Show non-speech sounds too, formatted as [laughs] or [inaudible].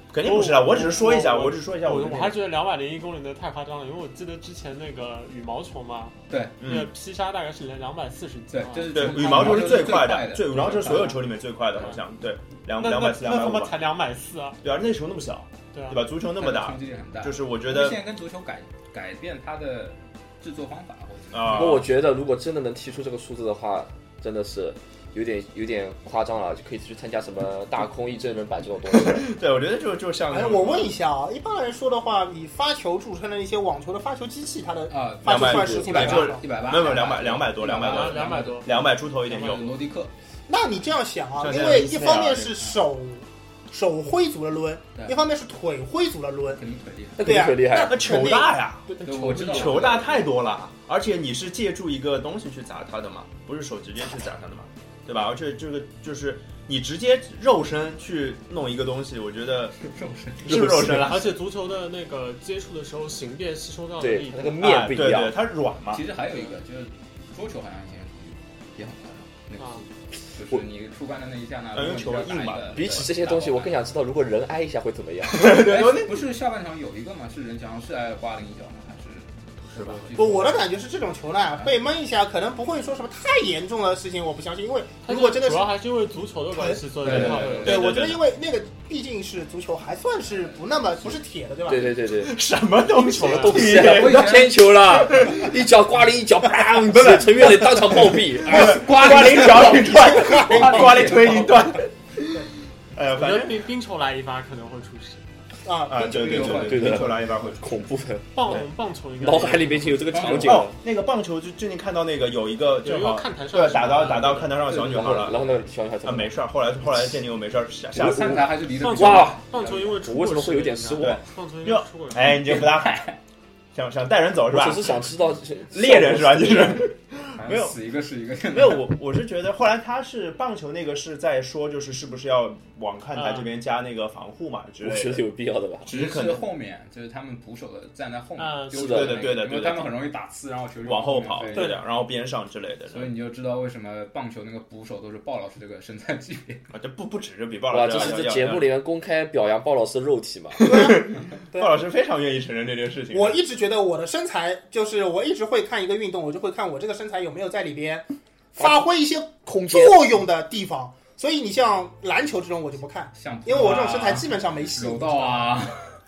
肯定不是了。啊我只是说一下，我我只是说一下，我觉我得还觉得两百零一公里的太夸张了，因为我记得之前那个羽毛球嘛，那个嗯，劈杀大概是两百四十级对嘛。，这是对，从羽毛球是最快的的，，最羽毛球是所有球里面最快的，好像对，两那两那百四、两那百他五妈。才两百四啊！对啊，那球那么小，对啊对，吧？足球那么大冲，击力很大。就是我觉觉得现在跟足球改改变它的制作方法，我觉得啊不过我觉得如果真的能踢出这个数字的话，真的是有点有点夸张了，就可以去参加什么大空翼真人版这种东西了。对，我觉得就就像哎，我问一下啊，一般来说的话，以发球著称的那些网球的发球机器，它的啊，发球200出来啊时速一一百百多就是八，一百八，没有没有200 200多200多两百多，两百出头一点有，罗迪克，那你这样想啊，像因这为样一的方对面啊是手手挥足的抡，对一方面是腿挥足的抡，肯定腿厉害。那对肯定呀、很厉害。那球大呀，对我知道，球大太多了，而且你是借助一个东西去砸它的嘛，不是手直接去砸它的嘛，对吧？而且这个就是你直接肉身去弄一个东西，我觉得肉身，是不是肉身啊了？而且足球的那个接触的时候，形变吸收到的对力，那个度，面不哎对一对，样。它软嘛其，实还有一个就是桌球，好像以前也很夸张，那个啊速度，就是你出杆的那一下呢，嗯用球硬嘛吧。比起这些东西，[laughs] 我更想知道，如果人挨一下会怎么样？对，我那哎，不是下半场有一个吗？是人墙是挨瓜林一脚吗？还是是吧？不，我的感觉是这种球呢，被闷一下可能不会说什么太严重的事情，我不相信，因为它如果真的是主要还是因为足球的关系，所以对它会对，对对我觉得对因为那个毕竟是足球，还算是不那么不是铁的，对吧？对对对对，什么东西什么啊？东西啊？我不以前要铅球了，一脚刮了一脚，砰！不是陈月磊当场暴毙，啊瓜林脚一断，瓜林腿一断。哎呀，我反觉得正冰冰球来一发可能会出事。啊啊，对对对对的冰球来一发会出。恐怖的，棒棒球应该脑海里面已经有这个场景哦了。，那个棒球就最近看到那个有一个有正一个好看台上对打到打到看台上的小女然孩后，了然后那个小女孩怎啊，么？没事儿。后来后来鉴定我没事儿，下下我次看台还是离得棒比球较哇棒球因为出我为过什么会有点失事望应该？啊棒球因为出过啊事哎，你这不大好，想想带人走是我吧只？是想知道猎人是吧？你是。好像没有死一个是一个。 [laughs] 没有，我我是觉得后来他是棒球那个是在说，就是是不是要往看台这边加那个防护嘛之我类觉的。得有必要的吧。 [laughs] 只可是能后面就是他们捕手的站在后啊面，丢是球的那个对的对的因对为的他们很容易打刺，然后球就往后跑，面飞对的，然后边上之类的，所以你就知道为什么棒球那个捕手都是鲍老师这个身材级别。啊，这不不止这比鲍哇，老师这啊是要这要节目里面公开表扬鲍老师的肉 [laughs] 体嘛？要鲍老师非常愿意承认这件事情。我一直觉得我的身材，就是我一直会看一个运动，我就会看我这个身材有没有在里边发挥一些空间作用的地方。所以你像篮球这种我就不看，像因为我这种身材基本上没戏。啊柔道啊，